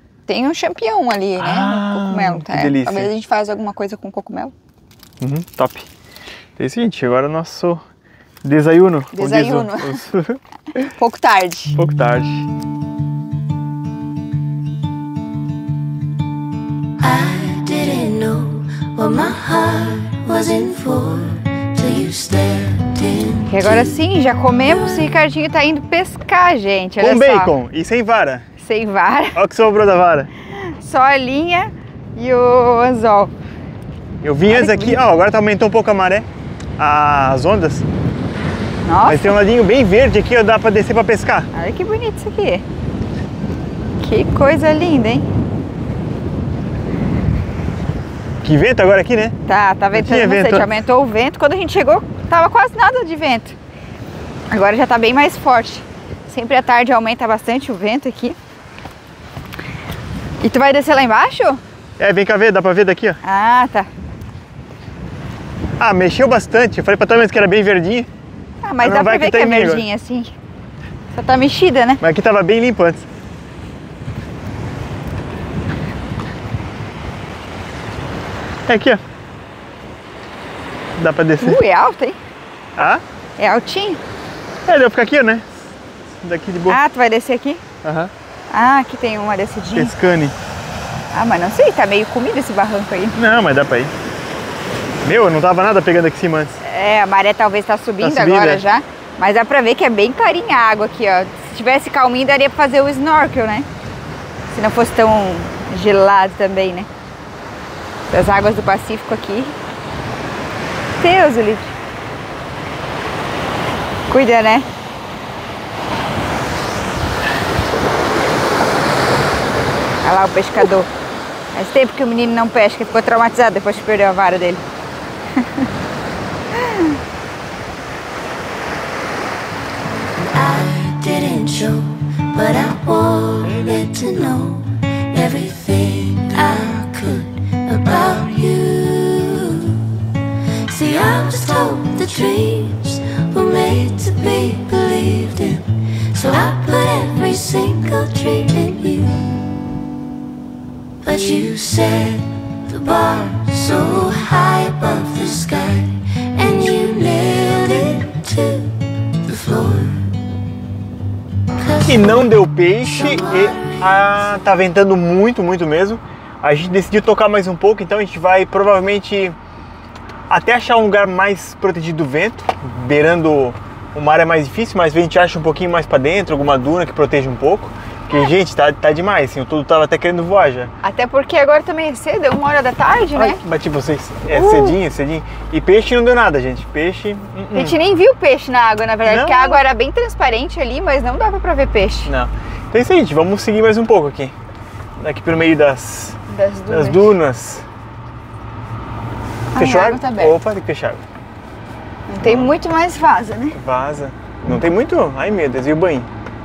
Tem um champignon ali, né? Ah, cogumelo, que tá? delícia. Talvez a gente faça alguma coisa com cogumelo. Uhum, top. Então é isso, gente. Agora o nosso desayuno. Desayuno. Pouco tarde. Pouco tarde. E agora sim, já comemos e o Ricardinho tá indo pescar, gente. Olha Com só. bacon e sem vara. Sem vara, Olha o que sobrou da vara. só a linha e o anzol. Eu vim antes aqui, ó, agora tá aumentou um pouco a maré, as ondas. Nossa, Mas tem um ladinho bem verde aqui, ó, dá pra descer pra pescar. olha que bonito isso aqui. Que coisa linda, hein? Que vento agora aqui, né? Tá, tá ventando bastante. vento. Aumentou o vento. Quando a gente chegou, tava quase nada de vento. Agora já tá bem mais forte. Sempre à tarde aumenta bastante o vento aqui. E tu vai descer lá embaixo? É, vem cá ver, dá pra ver daqui, ó. Ah, tá. Ah, mexeu bastante. Eu falei pra tua mãe que era bem verdinho, Ah, mas Não dá pra ver que que, tá é verdinha assim. Só tá mexida, né? mas aqui tava bem limpo antes. É aqui, ó. Dá pra descer. Ui, é alto, hein? Ah? É altinho. É, deu ficar aqui, né? Daqui de boa. Ah, tu vai descer aqui? Aham. Ah, aqui tem uma descidinha. Pescane. Ah, mas não sei, tá meio comido esse barranco aí. Não, mas dá pra ir. Meu, eu não tava nada pegando aqui em cima antes. É, a maré talvez tá subindo, Tá subindo, agora é. já. Mas dá pra ver que é bem clarinha a água aqui, ó. Se tivesse calminho, daria pra fazer o snorkel, né? Se não fosse tão gelado também, né? Das águas do Pacífico aqui. Deus, o livre. Cuida, né? Olha lá o pescador. Faz tempo que o menino não pesca, ficou traumatizado depois que perdeu a vara dele. I didn't show, but I wanted to know everything I about you. See, I was told that dreams were made to be believed in, so I put every single dream in you. But you set the bar so high above the sky, and you nailed it to the floor. E não deu peixe e ah, tá ventando muito, muito mesmo. A gente decidiu tocar mais um pouco, então a gente vai provavelmente até achar um lugar mais protegido do vento, beirando o mar é mais difícil, mas a gente acha um pouquinho mais para dentro, alguma duna que proteja um pouco. Porque, gente, tá, tá demais, assim, eu todo tava até querendo voar já. Até porque agora também é cedo, é uma hora da tarde, Ai, né? bati vocês. É Uh. cedinho, cedinho. E peixe não deu nada, gente. Peixe. hum, A gente nem viu peixe na água, na verdade, Não. porque a água era bem transparente ali, mas não dava pra ver peixe. Não. Então é isso aí, gente. Vamos seguir mais um pouco aqui. Daqui pelo meio das, Das dunas. das dunas. Fechou a água tá aberta. Opa, tem que fechar. Não tem muito mais vaza, né? Vaza. Não tem muito? Ai meu Deus, e o banho?